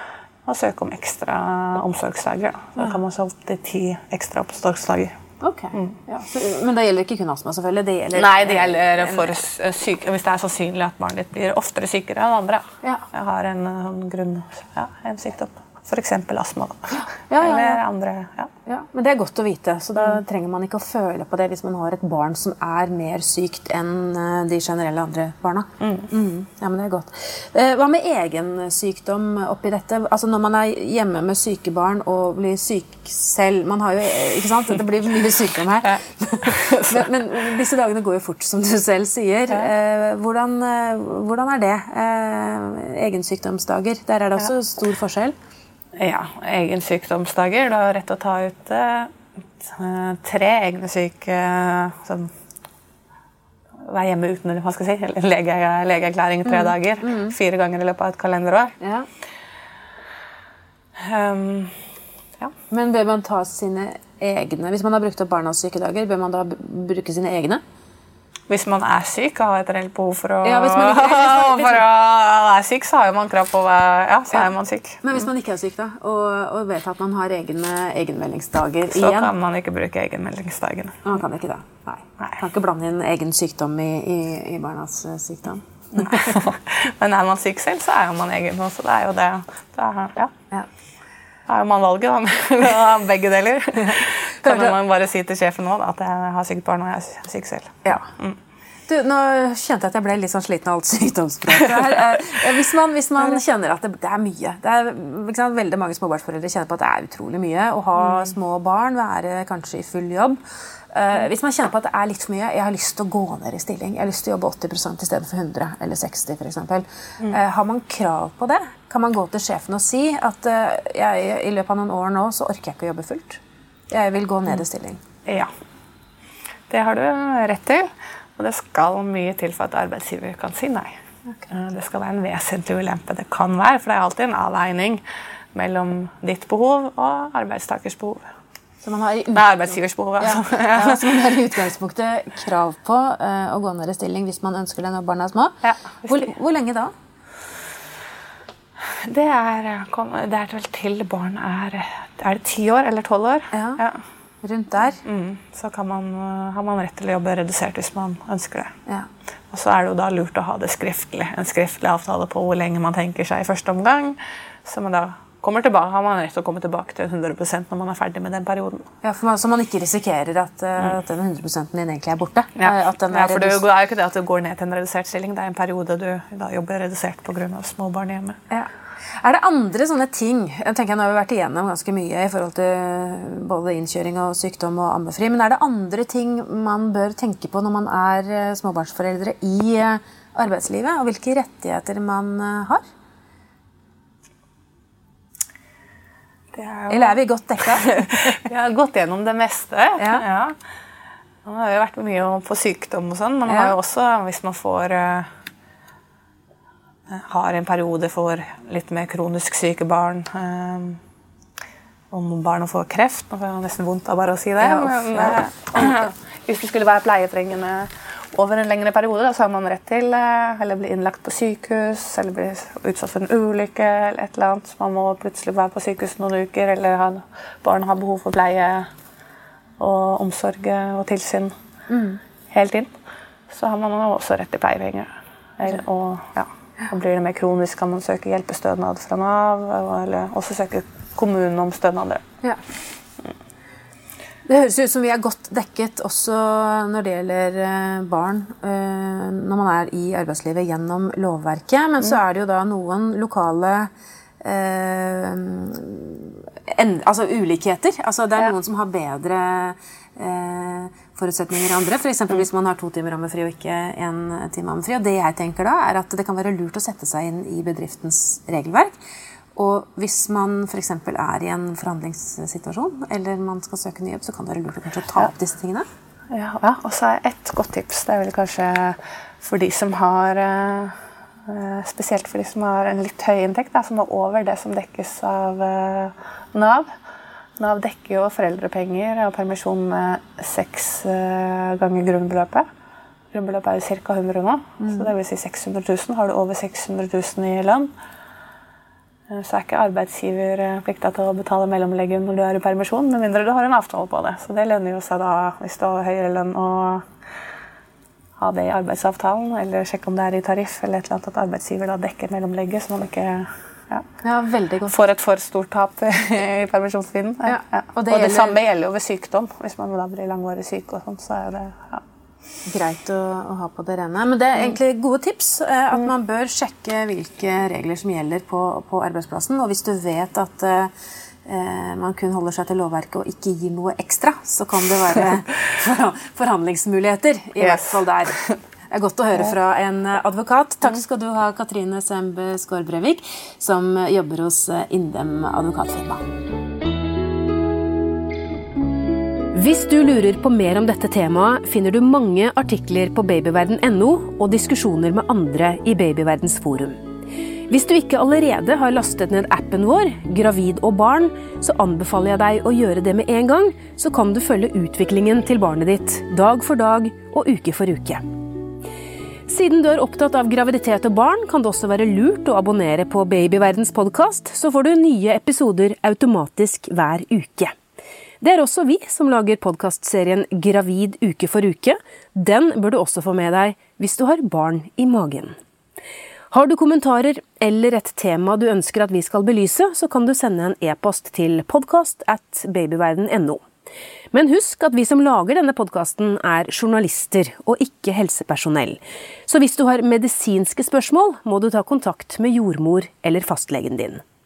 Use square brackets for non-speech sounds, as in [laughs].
og søke om ekstra omsorgsdager. Da, kan man så opp til ti ekstra omsorgsdager. Ok, mm. ja, så, Men det gjelder ikke kun astma? selvfølgelig? Det gjelder, Nei, det gjelder for syke, hvis det er sannsynlig at barnet ditt blir oftere sykere enn andre. Ja. Jeg har en, en grunn, ja, en sykdom. f.eks. astma. ja. Eller andre ja. Ja, men Det er godt å vite, så da trenger man ikke å føle på det hvis man har et barn som er mer sykt enn eh, de generelle andre barna. Mm. Ja, men det er godt. Eh, Hva med egen sykdom oppi dette? Altså Når man er hjemme med syke barn og blir syk selv Man har jo, ikke sant? Det blir mye sykdom her. [laughs] men, men disse dagene går jo fort, som du selv sier. Ja. Hvordan, eh, hvordan er det? Eh, Egensykdomsdager. Der er det også stor forskjell. Ja, egen sykdomsdager. Har rett å ta ut uh, tre egne syke som Være hjemme uten hva skal jeg si, [laughs] lege, legeerklæring tre tre dager. Fire ganger i løpet av et kalenderår. Ja. Um, ja. Men bør man ta sine egne Hvis man har brukt opp barnas sykedager, bør man da bruke sine egne? Hvis man er syk og har et reelt behov for å, Ja, hvis man ikke- hvis man- hvis for å er syk, så har jo man krav på å være Ja, så Ja. er man syk. Men hvis man ikke er syk, da, og, og vet at man har egne egenmeldingsdager Så igjen kan man ikke bruke egenmeldingsdagene. Man kan ikke det. Nei. Nei. Kan ikke blande inn egen sykdom i, i, i barnas eh, sykdom. [laughs] Men er man syk selv, så er man egen også. Det er jo det. det er, ja. Har man valget, da. [laughs] med Begge deler. [laughs] Kan man bare si til sjefen nå da, at jeg har sykt barn og jeg er syk selv. Ja. Du, nå kjente jeg at jeg ble litt sånn sliten av alt [laughs] sykdomspratet her. Eh, Hvis man, hvis man kjenner at det, det er mye det er, sant, Veldig mange småbarnsforeldre kjenner på at det er utrolig mye å ha små barn, være kanskje i full jobb. Uh, hvis man kjenner på at det er litt for mye, jeg har lyst til å gå ned i stilling, jeg har lyst til å jobbe 80 i stedet for 100 eller 60 for eksempel. Uh, har man krav på det? Kan man gå til sjefen og si at uh, jeg, i løpet av noen år nå så orker jeg ikke å jobbe fullt? Jeg vil gå ned i stilling. Ja. Det har du rett til. Og det skal mye til for at arbeidsgiver kan si nei. Okay. Det skal være en vesentlig ulempe. Det kan være, for det er alltid en avveining mellom ditt behov og arbeidstakers behov. Så man har i arbeidsgivers behov. Altså. [laughs] Ja, så man har i utgangspunktet krav på eh, å gå ned i stilling hvis man ønsker det når barna er små. Ja, hvor, hvor lenge da? Det er, det er vel til barn er Er det ti år eller tolv år? Ja. Rundt der? Mm, så kan man, øh, har man rett til å jobbe redusert hvis man ønsker det. Ja. Og så er det jo da lurt å ha det skriftlig. En skriftlig avtale på hvor lenge man tenker seg i første omgang. Så man da kommer tilbake, har man rett til å komme tilbake til 100% når man er ferdig med den perioden. Ja, man, så man ikke risikerer at, mm. at den 100 din egentlig er borte? Ja, den Mm. ja, er for det er jo ikke det at du går ned til en redusert stilling. Det er en periode du da jobber redusert pga. småbarn hjemme. ja. Er det andre sånne ting jeg tenker Nå har vi vært igjennom ganske mye i forhold til både innkjøring og sykdom og ammefri. Men er det andre ting man bør tenke på når man er eh, småbarnsforeldre i eh, arbeidslivet? Og hvilke rettigheter man eh, har? Det er jo Eller er vi godt dekka? [laughs] Vi har gått gjennom det meste. Ja. Nå har jo vært mye på sykdom og sånn, men man Ja. har jo også, hvis man får eh, har en periode for litt mer kronisk syke barn eh, Om barna får kreft Nå får jeg nesten vondt av bare å si det. Ja, men, ja. eh, [clears throat] hvis det skulle være pleietrengende over en lengre periode, da, så har man rett til eh, eller bli innlagt på sykehus eller bli utsatt for en ulykke eller et eller annet. Så man må plutselig være på sykehus noen uker, eller ha, barn har behov for pleie og omsorg og tilsyn hele tiden. Så har man også rett til pleiepenger. Og, ja. Og blir det mer kronisk, kan man søke hjelpestønad fra Nav, eller også søke kommunen om stønader. Ja. Det høres ut som vi er godt dekket også når det gjelder eh, barn eh, når man er i arbeidslivet gjennom lovverket. Men så er det jo da noen lokale eh, en, altså ulikheter. Altså det er noen som har bedre eh, forutsetninger enn andre. F.eks. hvis man har to timer ammefri og ikke én time ammefri. Og det jeg tenker da, er at det kan være lurt å sette seg inn i bedriftens regelverk. Og hvis man f.eks. er i en forhandlingssituasjon, eller man skal søke ny jobb, så kan det være lurt å kanskje ta opp disse tingene. Ja, ja. Og så er et godt tips. Det er vel kanskje for de som har eh, Spesielt for de som har en litt høy inntekt, da, som er over det som dekkes av eh, Nav. Nav dekker jo foreldrepenger og permisjon med seks eh, ganger grunnbeløpet. Grunnbeløpet er jo ca. 100 nå, så det vil si 600 000. Har du over 600 000 i lønn, eh, så er ikke arbeidsgiver eh, plikta til å betale mellomlegget når du er i permisjon, med mindre du har en avtale på det. Så det lønner jo seg da, hvis du har høyere lønn, å ha det i arbeidsavtalen, eller sjekke om det er i tariff, eller et eller annet at arbeidsgiver da dekker mellomlegget, så man ikke Ja. Ja, veldig godt. Får et for stort tap i permisjonstiden. Ja, Og og det, det gjelder- samme gjelder jo ved sykdom. Hvis man da blir langvarig syk, og sånn, så er det ja. Greit å, å ha på det rene. Men det er egentlig gode tips. eh, At man bør sjekke hvilke regler som gjelder på, på arbeidsplassen. Og hvis du vet at eh, eh, man kun holder seg til lovverket og ikke gir noe ekstra, så kan det være [laughs] forhandlingsmuligheter. I Yes. hvert fall der. Det er godt å høre fra en advokat. Takk skal du ha, Katrine Sembe Skårbrevik, som jobber hos eh, Indem advokatfirma. Hvis du lurer på mer om dette temaet, finner du mange artikler på babyverden.no og diskusjoner med andre i Babyverdens forum. Hvis du ikke allerede har lastet ned appen vår, Gravid og barn, så anbefaler jeg deg å gjøre det med en gang, så kan du følge utviklingen til barnet ditt dag for dag og uke for uke. Siden du er opptatt av graviditet og barn, kan det også være lurt å abonnere på Babyverdens podkast, så får du nye episoder automatisk hver uke. Det er også vi som lager podkastserien Gravid uke for uke. Den bør du også få med deg hvis du har barn i magen. Har du kommentarer eller et tema du ønsker at vi skal belyse, så kan du sende en e-post til podkast at babyverden.no. Men husk at vi som lager denne podkasten er journalister og ikke helsepersonell. Så hvis du har medisinske spørsmål, må du ta kontakt med jordmor eller fastlegen din.